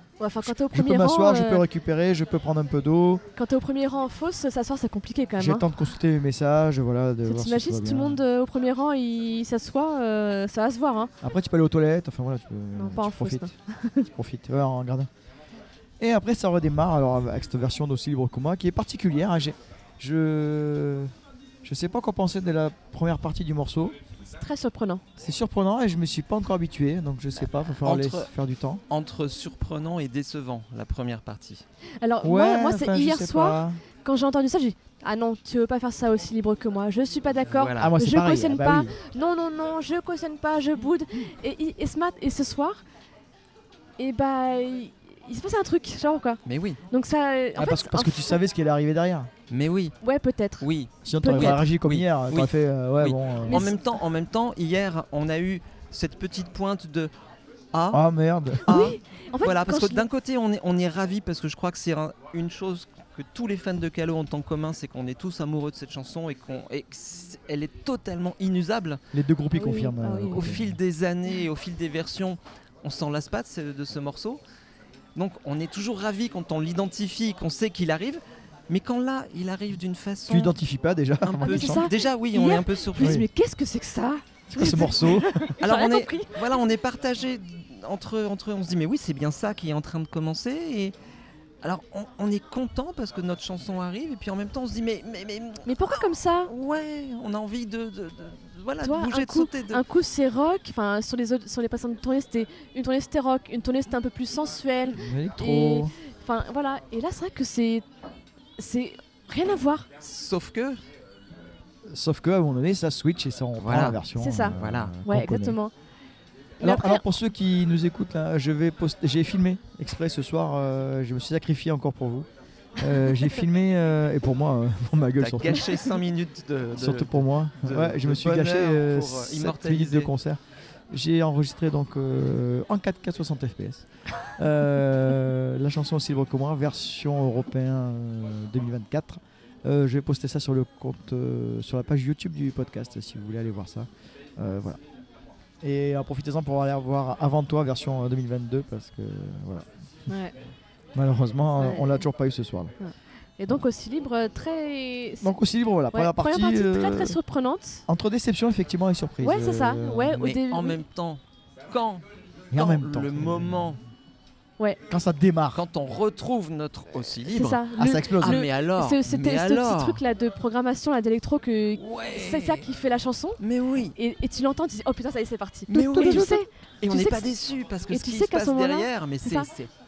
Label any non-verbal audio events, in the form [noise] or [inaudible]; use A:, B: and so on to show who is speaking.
A: Ouais, enfin, quand t'es au
B: Je peux
A: premier rang.
B: m'asseoir, je
A: euh,
B: peux récupérer, je peux prendre un peu d'eau.
A: Quand t'es au premier rang en fausse, s'asseoir, c'est compliqué quand
B: J'ai
A: même.
B: le
A: hein.
B: temps de consulter mes messages, voilà. De
A: Parce que
B: voir si
A: T'imagines
B: tout va
A: si tout le
B: bien.
A: monde euh, au premier rang il s'assoit, euh, ça va se voir. Hein.
B: Après, tu peux aller aux toilettes. Enfin voilà, tu peux.
A: Non, pas
B: tu
A: en fausse,
B: profites. [laughs] tu profites. Ouais, en gardien. Et après, ça redémarre. Alors avec cette version d'aussi libre que moi, qui est particulière. hein. J'ai- je, je sais pas quoi penser de la première partie du morceau.
A: C'est très surprenant.
B: C'est surprenant et je me suis pas encore habitué, donc je sais pas, va falloir
C: Entre-
B: laisser faire du temps.
C: Entre surprenant et décevant, la première partie.
A: Alors, moi, moi, c'est
B: enfin, je
A: hier
B: sais
A: soir,
B: pas.
A: quand j'ai entendu ça, j'ai dit Ah non, tu veux pas faire ça aussi libre que moi, je suis pas d'accord.
C: Voilà.
B: Ah, moi, c'est
A: Je
B: pareil.
A: cautionne
B: ah bah
A: pas.
B: oui.
A: Non, non, non, je cautionne pas, je boude. Et, et ce mat- et ce soir, et bah, il, il se passe un truc, genre quoi.
C: Mais oui,
A: Donc ça. euh,
B: Ah, parce, parce que tu savais ce qui allait arriver derrière.
C: mais oui,
A: Ouais, peut-être.
C: oui.
B: Sinon, t'aurais
C: Peut-être.
B: pas réagi comme
C: Oui.
B: hier.
C: Oui.
B: T'aurais fait, euh, ouais,
C: Oui.
B: bon. euh,
A: Mais
C: En
A: c'est-
C: même temps, en même temps, hier, on a eu cette petite pointe de ah,
B: Ah merde.
C: ah.
A: En fait,
C: voilà,
A: quand
C: parce que
A: je-
C: d'un côté, on est, on est ravi parce que je crois que c'est un- une chose que tous les fans de Calo ont en commun, c'est qu'on est tous amoureux de cette chanson et qu'on et que c'est- elle est totalement inusable.
B: Les deux groupies
A: Ah oui,
B: confirment.
A: ah
B: euh,
A: oui.
C: Au
B: ok.
C: fil des années et au fil des versions, on s'en lasse pas de ce, de ce morceau. Donc on est toujours ravi quand on l'identifie, qu'on sait qu'il arrive, mais quand là, il arrive d'une façon
B: Tu identifies pas déjà
C: un
B: avant
C: peu
B: qu'il
A: c'est
B: chante.
A: ça.
C: déjà oui, on
A: Hier,
C: est un peu
A: Je me
C: surpris.
A: dis, mais qu'est-ce que c'est que ça
B: C'est quoi ce morceau
A: [laughs]
C: Alors
A: J'ai
C: on
A: rien
C: est
A: compris.
C: voilà, on est partagé entre entre on se dit mais oui, c'est bien ça qui est en train de commencer et alors on, on est content parce que notre chanson arrive et puis en même temps on se dit mais mais, mais
A: Mais pourquoi comme ça
C: ouais, on a envie de, de- de- voilà, de
A: Toi,
C: bouger
A: un
C: de
A: coup,
C: sauter de
A: Un coup c'est rock, enfin sur les autres, sur les précédentes tournées c'était une tournée c'était rock, une tournée c'était un peu plus sensuelle,
B: Électro.
A: enfin voilà. Et là c'est vrai que c'est c'est rien à voir.
C: sauf que
B: Sauf qu'à un moment donné, ça switch et ça on reprend
C: Voilà.
B: la version.
A: C'est ça.
B: euh,
C: Voilà.
B: qu'on
A: Ouais
B: connaît.
A: exactement. Et
B: Alors,
A: après-
B: alors, pour ceux qui nous écoutent, là, je vais poster, j'ai filmé exprès ce soir. euh, je me suis sacrifié encore pour vous. Euh, j'ai filmé euh, et pour moi, euh, [laughs] pour ma gueule
C: t'as
B: surtout.
C: gâché 5 minutes de, de-
B: Surtout pour moi.
C: de-
B: Ouais, je
C: de
B: me suis
C: bonheur
B: gâché euh,
C: pour, euh,
B: sept
C: immortaliser.
B: minutes de concert. J'ai enregistré donc euh, en 4K 60
C: [laughs]
B: FPS euh, la chanson Silver Commun version européen euh, 2024. Euh, je vais poster ça sur le compte, euh, sur la page YouTube du podcast si vous voulez aller voir ça. Euh, voilà. Et euh, profitez-en pour aller voir avant toi version euh, 2022 parce que euh, voilà.
A: Ouais.
B: Malheureusement, euh,
A: Ouais.
B: on l'a toujours pas eu ce soir. là.
A: Et donc aussi libre euh, très. c'est-
B: Donc aussi libre voilà.
A: ouais,
B: première partie,
A: très
B: euh,
A: très surprenante.
B: entre déception effectivement et surprise.
A: Ouais c'est ça.
B: euh,
A: Ouais au
C: mais
A: début.
C: en
A: oui.
C: même temps quand
B: Et en
C: quand
B: même temps.
C: le moment
A: Ouais.
B: Quand ça démarre.
C: Quand on retrouve notre aussi
A: C'est
C: libre.
A: ça.
B: Ah,
A: le-
B: ça explose.
C: Ah,
A: Le-
C: mais alors
A: c'est- C'était
C: mais
A: ce petit
C: alors
A: truc là de programmation là d'électro que
C: Ouais.
A: c'est ça qui fait la chanson.
C: Mais oui
A: Et, et tu l'entends, tu dis oh putain ça y est c'est parti.
C: Mais
A: Et
C: oui.
A: tu sais,
C: Et on
A: Tu
C: n'est
A: sais
C: pas
A: que-
C: déçu parce que
A: et
C: ce
A: tu
C: qui
A: sais
C: se
A: qu'à ce
C: passe
A: moment-là,
C: derrière, mais
A: c'est
C: c'est.
A: ça.
C: c'est-